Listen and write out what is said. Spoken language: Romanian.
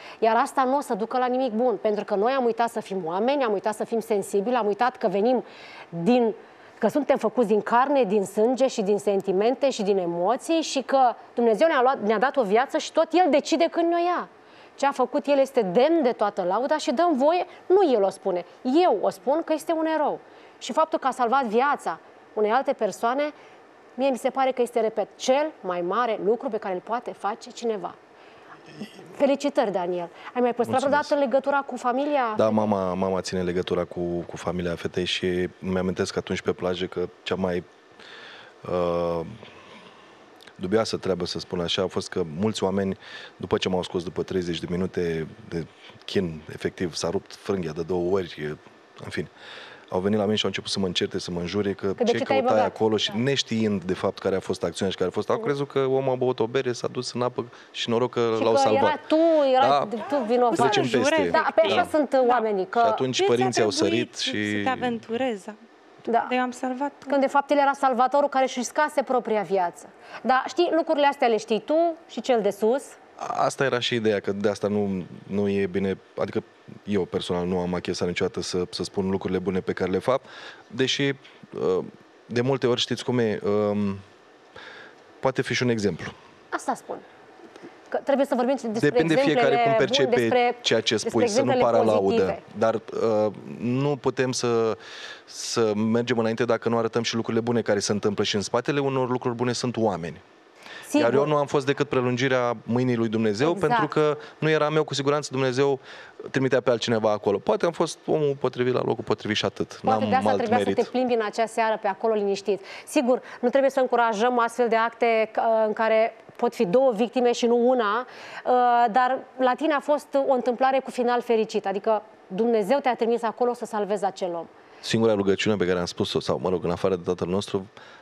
Iar asta nu o să ducă la nimic bun, pentru că noi am uitat să fim oameni, am uitat să fim sensibili, am uitat că venim din că suntem făcuți din carne, din sânge și din sentimente și din emoții și că Dumnezeu ne-a, luat, ne-a dat o viață și tot El decide când ne-o ia. Ce a făcut el este demn de toată lauda și dăm voie, nu el o spune, eu o spun că este un erou. Și faptul că a salvat viața unei alte persoane, mie mi se pare că este, repet, cel mai mare lucru pe care îl poate face cineva. Felicitări, Daniel. Ai mai păstrat vreodată legătura cu familia? Da, mama, mama ține legătura cu, cu familia fetei și mi-amintesc atunci pe plajă că cea mai uh, dubioasă treabă, să spun așa, a fost că mulți oameni, după ce m-au scos după 30 de minute de chin, efectiv, s-a rupt frânghia de două ori, în fine, au venit la mine și au început să mă încerte, să mă înjure că, că ce căutai acolo și da. neștiind de fapt care a fost acțiunea și care a fost, au crezut că omul a băut o bere, s-a dus în apă și noroc că l-au salvat. Era tu, era da, tu vinovat. Trecem peste. Da, pe așa da. sunt da. oamenii. Că... Și atunci părinții au sărit și... Să te aventurezi. Da. De am salvat. Când de fapt el era salvatorul care își riscase propria viață. Dar știi, lucrurile astea le știi tu și cel de sus. Asta era și ideea, că de asta nu, nu e bine, adică eu personal nu am achesat niciodată să, să spun lucrurile bune pe care le fac, deși uh, de multe ori știți cum e, um, poate fi și un exemplu. Asta spun. Că trebuie să vorbim despre Depinde fiecare cum percepe bun, despre, ceea ce spui, să nu pară laudă. Dar uh, nu putem să, să mergem înainte dacă nu arătăm și lucrurile bune care se întâmplă și în spatele unor lucruri bune sunt oameni. Sigur. Iar eu nu am fost decât prelungirea mâinii lui Dumnezeu, exact. pentru că nu era meu, cu siguranță Dumnezeu trimitea pe altcineva acolo. Poate am fost omul potrivit la locul potrivit și atât. Poate N-am de asta trebuia merit. să te plimbi în acea seară pe acolo liniștit. Sigur, nu trebuie să încurajăm astfel de acte uh, în care pot fi două victime și nu una, uh, dar la tine a fost o întâmplare cu final fericit, adică Dumnezeu te-a trimis acolo să salvezi acel om. Singura rugăciune pe care am spus-o, sau mă rog, în afară de Tatăl nostru,